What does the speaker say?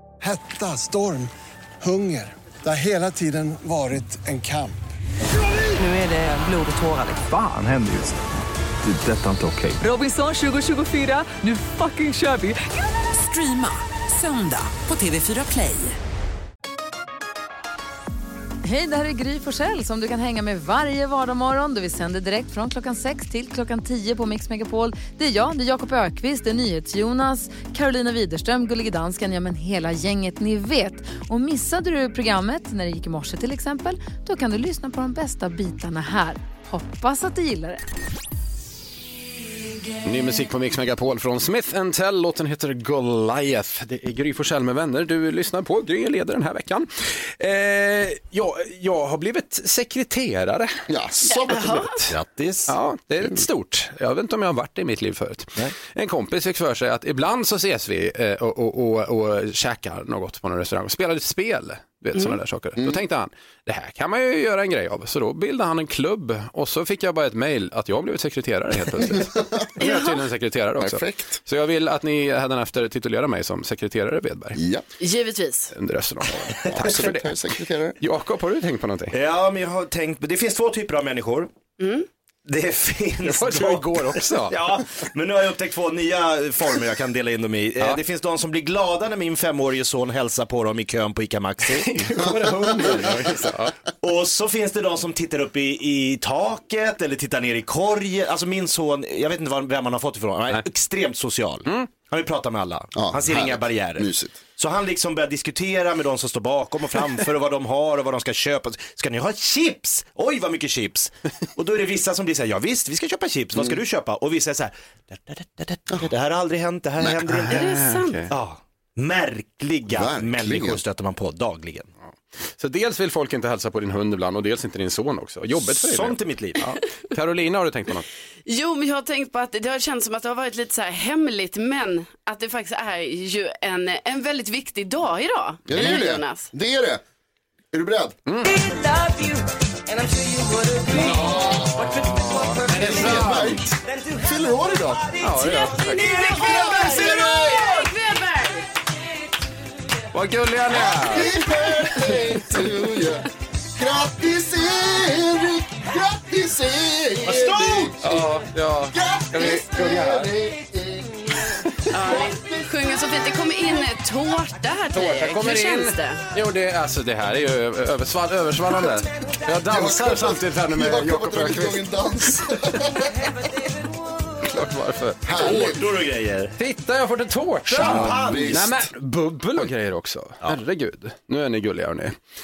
Hetta, storm, hunger. Det har hela tiden varit en kamp. Nu är det blod och tårar. Fan händer just nu. Det. är Detta är inte okej. Robinson 2024, nu fucking kör vi! Streama söndag på TV4 Play. Hej, det här är Gry Forssell som du kan hänga med varje vardagsmorgon. Vi sänder direkt från klockan 6 till klockan 10 på Mix Megapol. Det är jag, det är Jakob Ökvist, det är NyhetsJonas, Carolina Widerström, Gullige Dansken, ja men hela gänget ni vet. Och missade du programmet när det gick i morse till exempel, då kan du lyssna på de bästa bitarna här. Hoppas att du gillar det. Ny musik på Mix Megapol från Smith Tell. Låten heter Goliath. Det är Gry Forssell med vänner. Du lyssnar på Gry är leder den här veckan. Eh, jag, jag har blivit sekreterare. Ja, så Grattis. Ja, det är stort. Jag vet inte om jag har varit det i mitt liv förut. En kompis fick för sig att ibland så ses vi eh, och, och, och, och käkar något på någon restaurang och spelar lite spel. Du vet, sådana där saker. Då tänkte han, det här kan man ju göra en grej av. Så då bildade han en klubb och så fick jag bara ett mejl att jag har blivit sekreterare helt plötsligt. Nu är jag tydligen sekreterare också. Perfekt. Så jag vill att ni hädanefter titulerar mig som sekreterare Wedberg Ja, Givetvis. under resten av året. Tack för det. sekreterare. Jakob, har du tänkt på någonting? Ja, men jag har tänkt, det finns två typer av människor. Det finns Det var så de- igår också. Ja, men nu har jag upptäckt två nya former jag kan dela in dem i. Eh, Det finns de som blir glada när min femårige son hälsar på dem i kön på ICA Maxi. Och så finns det de som tittar upp i, i taket eller tittar ner i korgen. Alltså min son, jag vet inte var, vem han har fått ifrån, han är extremt social. Han vill prata med alla. Mm. Ja, han ser inga härligt. barriärer. Mysigt. Så han liksom börjar diskutera med de som står bakom och framför och vad de har och vad de ska köpa. Ska ni ha chips? Oj vad mycket chips! Och då är det vissa som blir så här, ja visst vi ska köpa chips, vad ska du köpa? Och vissa är så här, "Da, da, da, da, da, da, det här har aldrig hänt, det här händer inte. Det Ah, är sant. Ja. Märkliga Verkligen. människor stöter man på dagligen. Så dels vill folk inte hälsa på din hund ibland och dels inte din son också. Jobbigt för dig. Sånt det. i mitt liv. Carolina, har du tänkt på något? Jo, men jag har tänkt på att det har känts som att det har varit lite så här hemligt, men att det faktiskt är ju en, en väldigt viktig dag idag. Ja, det är Eller ju hur, det. Jonas? Det är det. Är du beredd? Hedberg fyller år idag. Erik Wedberg fyller år! Erik Wedberg! Vad gulliga ni är! Happy birthday to you. Grattis Erik! Grattis Erik! Vad stort! Ja, ja. Grattis Ska vi- ska vi göra? Erik! Ja, ni sjunger så fint. Det kommer in en tårta här till dig, Erik. Hur känns det? Jo, det, alltså, det här är ju översvall, översvallande. Jag dansar samtidigt här nu med Jakob har Jakob dragit igång Öqvist. en dans. Klart varför. Härligt. Tårtor och grejer. Titta, jag har fått en tårta! Ja, visst. Nej men bubbel och grejer också. Herregud, nu är ni gulliga hörni.